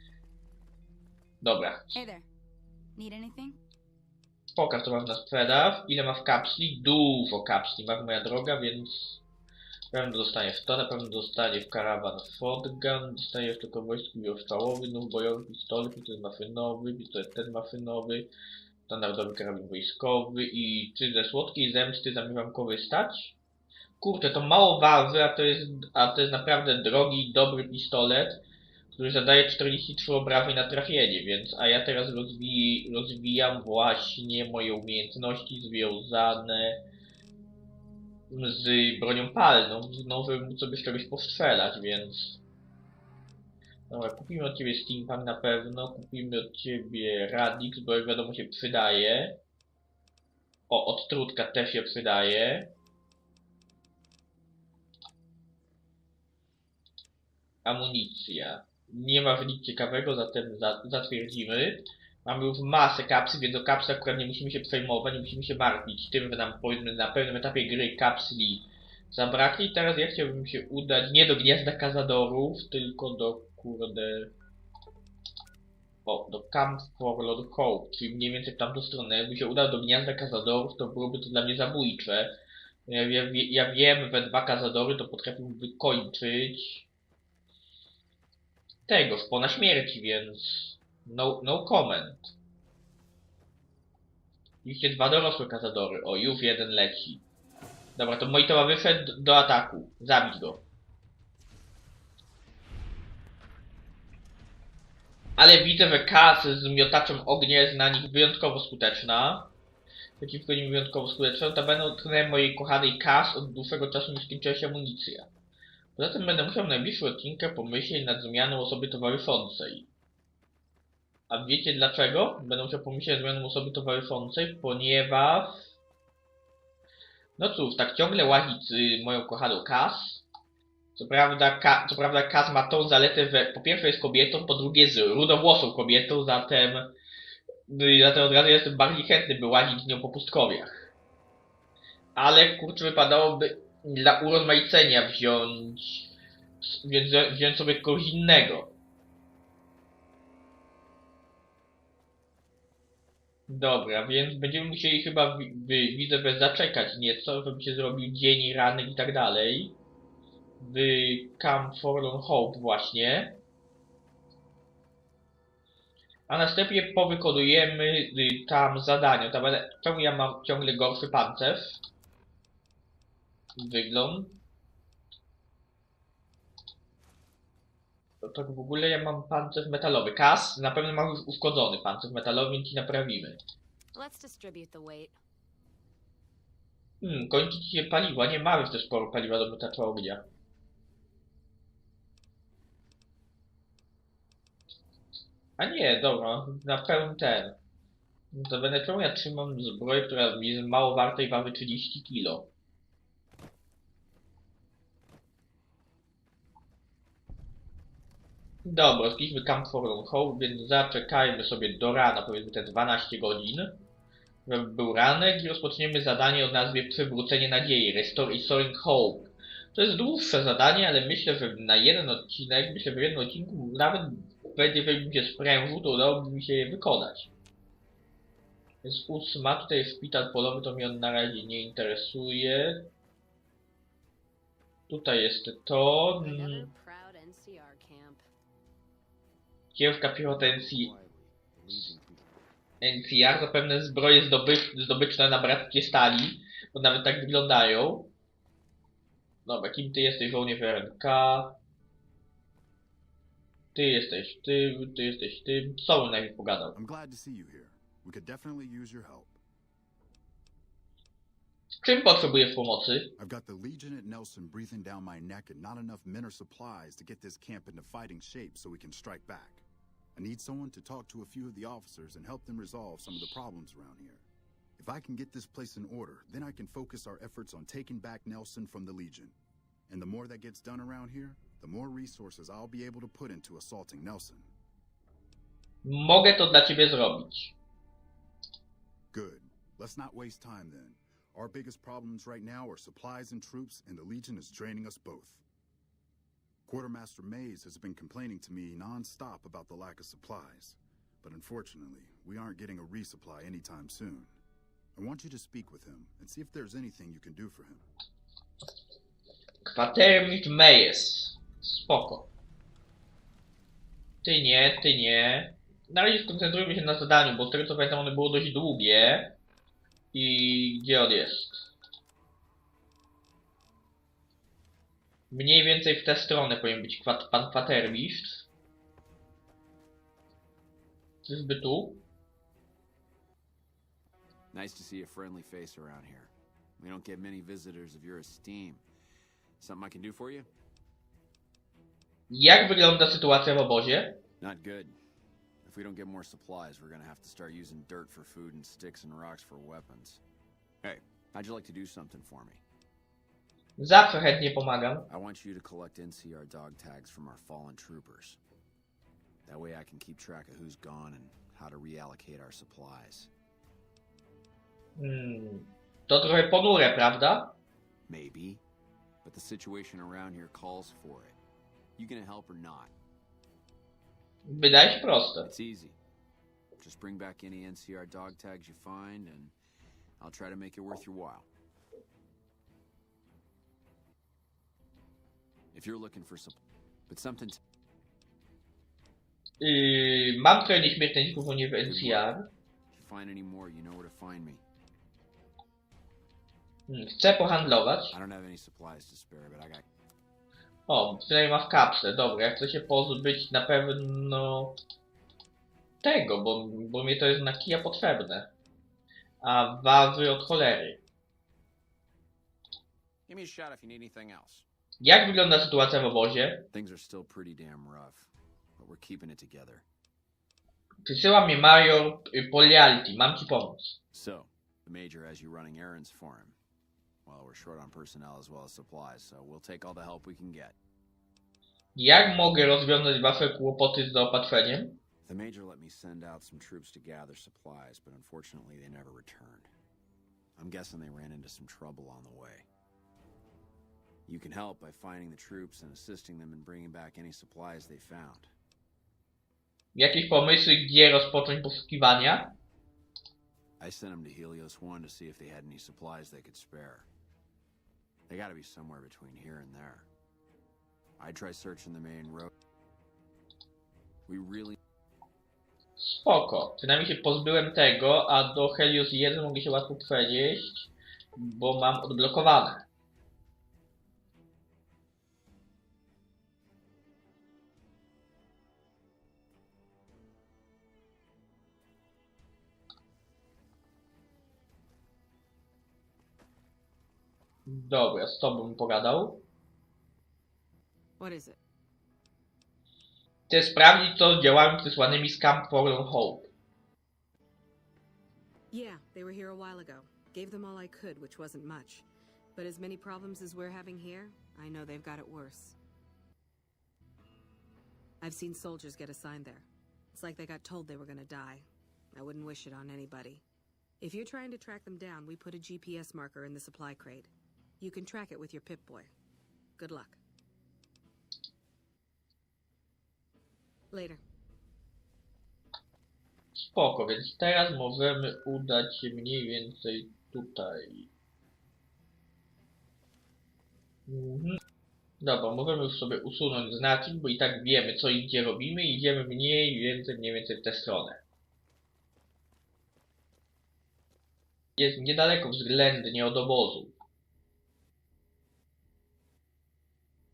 Dobra, Hey there. Need anything? pokaż co mam na sprzedaż, ile ma w kapsli, dużo kapsli ma moja droga, więc na pewno dostanie w to, na pewno dostanie w karawan shotgun, dostanie jeszcze kowoźski wiostrzałowy, nóż bojowy, pistolet, pistolet maszynowy, pistolet ten maszynowy, standardowy karabin wojskowy i czy ze słodkiej zemsty zamierzam korzystać? Kurczę, to mało waży, a to jest, a to jest naprawdę drogi, dobry pistolet, który zadaje 43 obrażeń na trafienie, więc a ja teraz rozwi rozwijam właśnie moje umiejętności związane z bronią palną, no móc sobie z czegoś postrzelać, więc Dobra, kupimy od ciebie steampunk na pewno, kupimy od ciebie radix, bo jak wiadomo się przydaje. O, odtrutka też się przydaje. Amunicja. Nie ma nic ciekawego, zatem za, zatwierdzimy. Mamy już masę kapsli, więc o kapsle akurat nie musimy się przejmować, nie musimy się martwić tym, że nam powiedzmy na pewnym etapie gry kapsli zabraknie. I teraz ja chciałbym się udać nie do gniazda kazadorów, tylko do kurde... O, do Camp for Lord Hope, czyli mniej więcej w tamtą stronę. Jakby się udał do gniazda kazadorów, to byłoby to dla mnie zabójcze. Ja, ja, ja wiem, we dwa kazadory to potrafią wykończyć tego, szpona śmierci, więc no, no comment. Oczywiście dwa dorosłe kazadory. O, już jeden leci. Dobra, to moi towarzysze d- do ataku. Zabić go. Ale widzę, że Kas z miotaczem ognia jest na nich wyjątkowo skuteczna. Przeciwko nim wyjątkowo skuteczna. To będą trenerem mojej kochanej Kas od dłuższego czasu nie skończyła się amunicja. Poza tym będę musiał w najbliższym odcinku pomyśleć nad zmianą osoby towarzyszącej. A wiecie dlaczego? Będę musiał pomyśleć nad zmianą osoby towarzyszącej, ponieważ... No cóż, tak ciągle łazić y, moją kochaną Kas. Co prawda, Ka co prawda Kas ma tą zaletę, że po pierwsze jest kobietą, po drugie jest rudowłosą kobietą, zatem... y, Zatem od razu jestem bardziej chętny, by łazić z nią po pustkowiach. Ale kurczę, wypadałoby dla urozmaicenia wziąć, więc wziąć sobie kogoś innego. Dobra, więc będziemy musieli chyba, wi- widzę, zaczekać nieco, żeby się zrobił dzień, ranek i tak dalej. W Camp Forlorn Hope właśnie. A następnie powykonujemy y, tam zadania. Tam, czemu ja mam ciągle gorszy pancerz? Wygląd. To tak w ogóle ja mam pancerz metalowy. Kas na pewno mam już uszkodzony pancerz metalowy, więc ci naprawimy. Let's distribute the weight. Hmm, kończy ci się paliwa. Nie mamy też sporo paliwa do mytacza ognia. A nie, dobra, na pełny ten. To będę czemu ja trzymam zbroję, która jest mało warta i waży 30 kilo. Dobra, szliśmy Camp for Hope, więc zaczekajmy sobie do rana, powiedzmy te 12 godzin. Żeby był ranek i rozpoczniemy zadanie o nazwie Przywrócenie Nadziei, Restore Restoring Hope. To jest dłuższe zadanie, ale myślę, że na jeden odcinek, myślę, że w jednym odcinku nawet będzie, bym się sprężył, to udałoby mi się je wykonać. Jest ósma, tutaj szpital polowy, to mnie on na razie nie interesuje. Tutaj jest to. Mm, Ciężka piechota NC, NCR, zapewne zbroje zdoby, zdobyczne na bratkie stali, bo nawet tak wyglądają. Dobra, kim ty jesteś, żołnierz RNK? Ty jesteś tym, ty jesteś tym. Co bym najpierw pogadał? Czym potrzebujesz pomocy? I've got the Legion at Nelson breathing down my neck and not enough men or supplies to get this camp into fighting shape so we can strike back. I need someone to talk to a few of the officers and help them resolve some of the problems around here. If I can get this place in order, then I can focus our efforts on taking back Nelson from the Legion. And the more that gets done around here, the more resources I'll be able to put into assaulting Nelson. Mogę to dla ciebie zrobić. Good. Let's not waste time then. Our biggest problems right now are supplies and troops, and the Legion is draining us both. Quartermaster Mays has been complaining to me non-stop about the lack of supplies, but unfortunately, we aren't getting a resupply anytime soon. I want you to speak with him and see if there's anything you can do for him. Kwatermit Meyes. Spoko. Ty nie, ty nie. Na razie skoncentrujmy się na zadaniu, bo z tego co pamiętam ono było dość długie. I gdzie on jest? Mniej więcej w tę stronę powinien być kwat, pan kwatermistrz. Czyżby tu? Nice to see a friendly face around here. We don't get many visitors of your esteem. Something I can do for you? Jak wygląda sytuacja w obozie? Not good. If we don't get more supplies, we're gonna have to start using dirt for food and sticks and rocks for weapons. Hey, how'd you like to do something for me? Zawsze chętnie pomagam. I want you to collect NCR dog tags from our fallen troopers. That way I can keep track of who's gone and how to reallocate our supplies. Hmm, to trochę ponure, prawda? Maybe. But the situation around here calls for it. You gonna help or not? Wydaje się proste. It's easy. Just bring back any NCR dog tags you find, and I'll try to make it worth your while. If you're looking for some, but something. Yy, mam trochę nieśmiertelników u w NCR. find any more, you know where to find me. Hmm, chcę pohandlować. I don't have any supplies to spare, but I got. O, przynajmniej ma w kapsle. Dobra, chcę się pozbyć na pewno tego, bo, bo mnie to jest na kija potrzebne. A wazy od cholery. Give me a shot if you need anything else. Jak wygląda sytuacja w obozie? Things are still pretty damn rough, but we're keeping it together. Przysyła mnie y. Mam ci pomóc. So, the Major has you running errands for him. Well, we're short on personnel as well as supplies, so we'll take all the help we can get. Jak mogę rozwiązać wasze kłopoty z zaopatrzeniem? The Major let me send out some troops to gather supplies, but unfortunately they never returned. I'm guessing they ran into some trouble on the way. You can help by finding the troops and assisting them in bringing back any supplies they found. Jakieś pomysły, gdzie rozpocząć poszukiwania? I sent them to Helios 1 to see if they had any supplies they could spare. They gotta be somewhere between here and there. I try searching the main road. We really Spoko. Przynajmniej się pozbyłem tego, a do Helios 1 mogę się łatwo przejść, bo mam odblokowane. Dobra, z tobą pogadał. What is it? Chcę sprawdzić, co z działami przysłanymi z Camp Forlorn Hope. Yeah, they were here a while ago. Gave them all I could, which wasn't much. But as many problems as we're having here, I know they've got it worse. I've seen soldiers get assigned there. It's like they got told they were gonna die. I wouldn't wish it on anybody. If you're trying to track them down, we put a GPS marker in the supply crate. You can track it with your Pip-Boy. Good luck. Later. Spoko, więc teraz możemy udać się mniej więcej tutaj. Mhm. Dobra, możemy już sobie usunąć znacznik, bo i tak wiemy co i gdzie robimy i idziemy mniej więcej, mniej więcej w tę stronę. Jest niedaleko względnie od obozu.